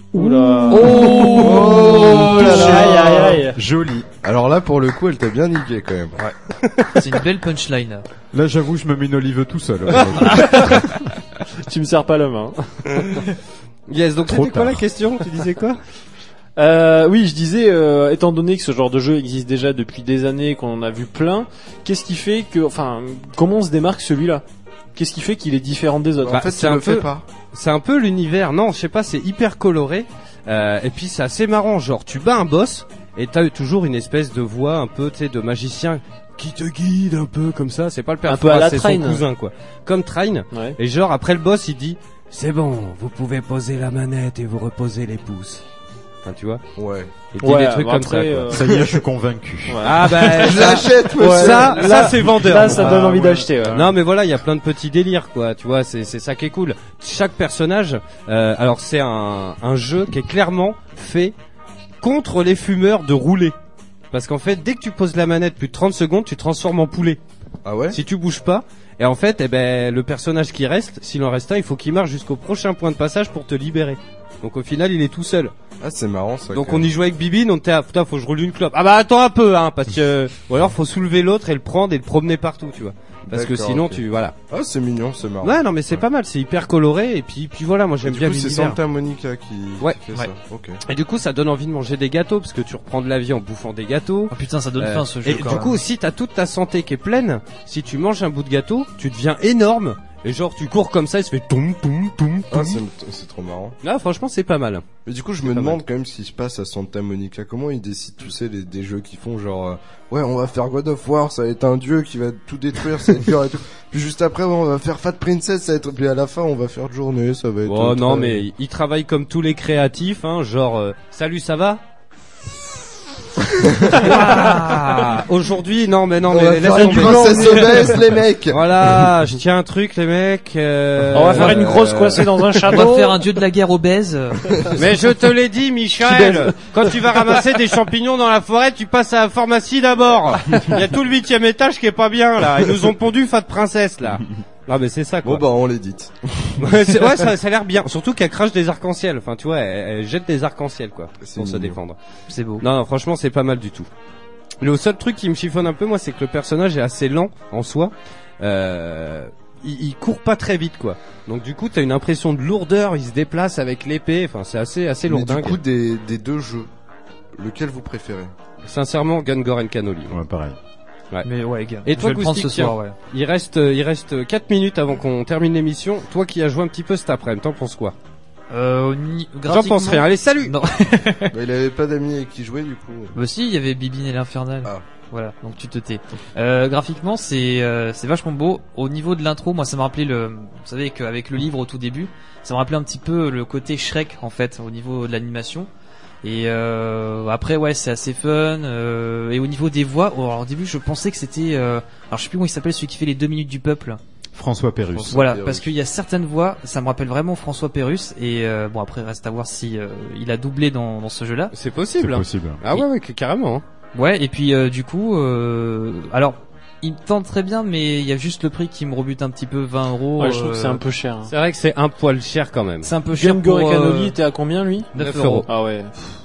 Oula. Oh, là là. Aïe, aïe, aïe. Joli. Alors là, pour le coup, elle t'a bien niqué quand même. C'est une belle punchline. Là, j'avoue, je me mets une olive tout seul. tu me sers pas la main. yes, donc Trop c'était quoi tard. la question Tu disais quoi euh, Oui, je disais, euh, étant donné que ce genre de jeu existe déjà depuis des années, qu'on en a vu plein, qu'est-ce qui fait que, enfin, comment on se démarque celui-là Qu'est-ce qui fait qu'il est différent des autres Bah, c'est un peu- C'est un peu l'univers, non, je sais pas, c'est hyper coloré. Euh, et puis c'est assez marrant, genre tu bats un boss et t'as eu toujours une espèce de voix un peu, tu sais, de magicien qui te guide un peu comme ça. C'est pas le père Un peu à Fouras, la c'est son Train. cousin quoi. Comme Train. Ouais. Et genre après le boss, il dit c'est bon, vous pouvez poser la manette et vous reposer les pouces. Enfin tu vois. Ouais. Et dit des trucs bon, comme après, ça. quoi. euh, Ça y est, je suis convaincu. ouais. Ah bah Je ça- l'achète, moi, ça, aussi. ça, Là- c'est vendeur. Là, ça Ah, donne envie ouais. d'acheter. ouais. Non mais voilà, il y a plein de petits délires quoi, tu vois, c'est c'est ça qui est cool. Chaque personnage, euh, alors c'est un, un jeu qui est clairement fait contre les fumeurs de rouler. Parce qu'en fait, dès que tu poses la manette plus de 30 secondes, tu te transformes en poulet. Ah ouais Si tu bouges pas, et en fait, eh ben, le personnage qui reste, s'il en reste un, il faut qu'il marche jusqu'au prochain point de passage pour te libérer. Donc au final, il est tout seul. Ah, c'est marrant ça. Donc quand on y jouait avec Bibine, on était à putain faut que je roule une clope. Ah bah attends un peu hein parce que ou alors faut soulever l'autre et le prendre et le promener partout tu vois. Parce que D'accord, sinon ok. tu voilà. Ah, c'est mignon, c'est marrant. Ouais non mais c'est pas mal, c'est hyper coloré et puis puis voilà moi j'aime du bien coup, c'est l'univers. Santa Monica qui Ouais, qui fait ouais. ça. Ok. Et du coup ça donne envie de manger des gâteaux parce que tu reprends de la vie en bouffant des gâteaux. Ah putain, ça donne Euh, faim ce jeu. et quand du même. coup si t'as toute ta santé qui est pleine, si tu manges un bout de gâteau, tu deviens énorme et genre tu cours comme ça il se fait toum toum toum. Ah, toum. c'est c'est trop marrant. Là franchement c'est pas mal. Mais du coup, je me pas demande quand même ce qui se passe à Santa Monica. Comment ils décident, tu sais, les, des jeux qui font genre, euh, ouais, on va faire God of War, ça va être un dieu qui va tout détruire, ça va être dur et tout. Puis juste après, ouais, on va faire Fat Princess, ça va être. Puis à la fin, on va faire Journée, ça va être. Oh autre- non mais ils- ils travaillent comme tous les créatifs hein genre euh, salut ça va Ah, Aujourd'hui, non, mais non, On mais va laisse faire une tomber. princesse obèse, les mecs. Voilà, je tiens un truc, les mecs. euh, On va faire une grosse coincée dans un on château. va faire un dieu de la guerre obèse. Euh, Mais je te l'ai dit, Michel. quand tu vas ramasser des champignons dans la forêt, tu passes à la pharmacie d'abord. Il y a tout le huitième étage qui est pas bien là. Ils nous ont pondu fat princesse là. Non mais c'est ça Bon quoi. bah, on l'édite. ouais, c'est- ouais, ça, ça a l'air bien. Surtout qu'elle crache des arcs-en-ciel. Enfin, tu vois, elle, elle jette des arcs-en-ciel quoi C'est pour se mignon. défendre. C'est beau. Non, non, franchement, c'est pas mal du tout. Le seul truc qui me chiffonne un peu, moi, c'est que le personnage est assez lent en soi. Euh, il, il court pas très vite quoi. Donc du coup t'as une impression de lourdeur, il se déplace avec l'épée, enfin c'est assez assez Mais lourdingue. du coup, des, des deux jeux, lequel vous préférez Sincèrement, Gungor Canoli. Ouais, pareil. Mais ouais, gars, Et je toi, vais le prendre Koustik, ce soir, tiens, ouais. Il reste, euh, il reste 4 minutes avant qu'on termine l'émission. Toi qui as joué un petit peu cet après-midi, t'en penses quoi Euh, ni- J'en pense graphiquement- rien. Allez, salut Non. Bah, il avait pas d'amis avec qui jouer du coup. Bah si, il y avait Bibine et l'Infernal. Voilà, donc tu te tais. Euh, graphiquement, c'est euh, c'est vachement beau. Au niveau de l'intro, moi, ça m'a rappelé le, vous savez qu'avec le livre au tout début, ça m'a rappelé un petit peu le côté Shrek en fait au niveau de l'animation. Et euh, après, ouais, c'est assez fun. euh, et au niveau des voix, oh, alors, au début, je pensais que c'était, euh, alors je sais plus comment il s'appelle celui qui fait les deux minutes du peuple. François Pérus. Voilà, parce qu'il y a certaines voix, ça me rappelle vraiment François Pérus. Et euh, bon, après, reste à voir si euh, il a doublé dans, dans ce jeu-là. C'est possible. C'est possible. Ah ouais, ouais, carrément. Ouais, et puis euh, du coup, euh, alors. Il me tente très bien, mais il y a juste le prix qui me rebute un petit peu, 20 euros. Ouais, je trouve que c'est euh, un peu cher, hein. C'est vrai que c'est un poil cher quand même. C'est un peu cher. Game Gore pour, et euh, Canoli, t'es à combien, lui 9 9 euros. Ah ouais.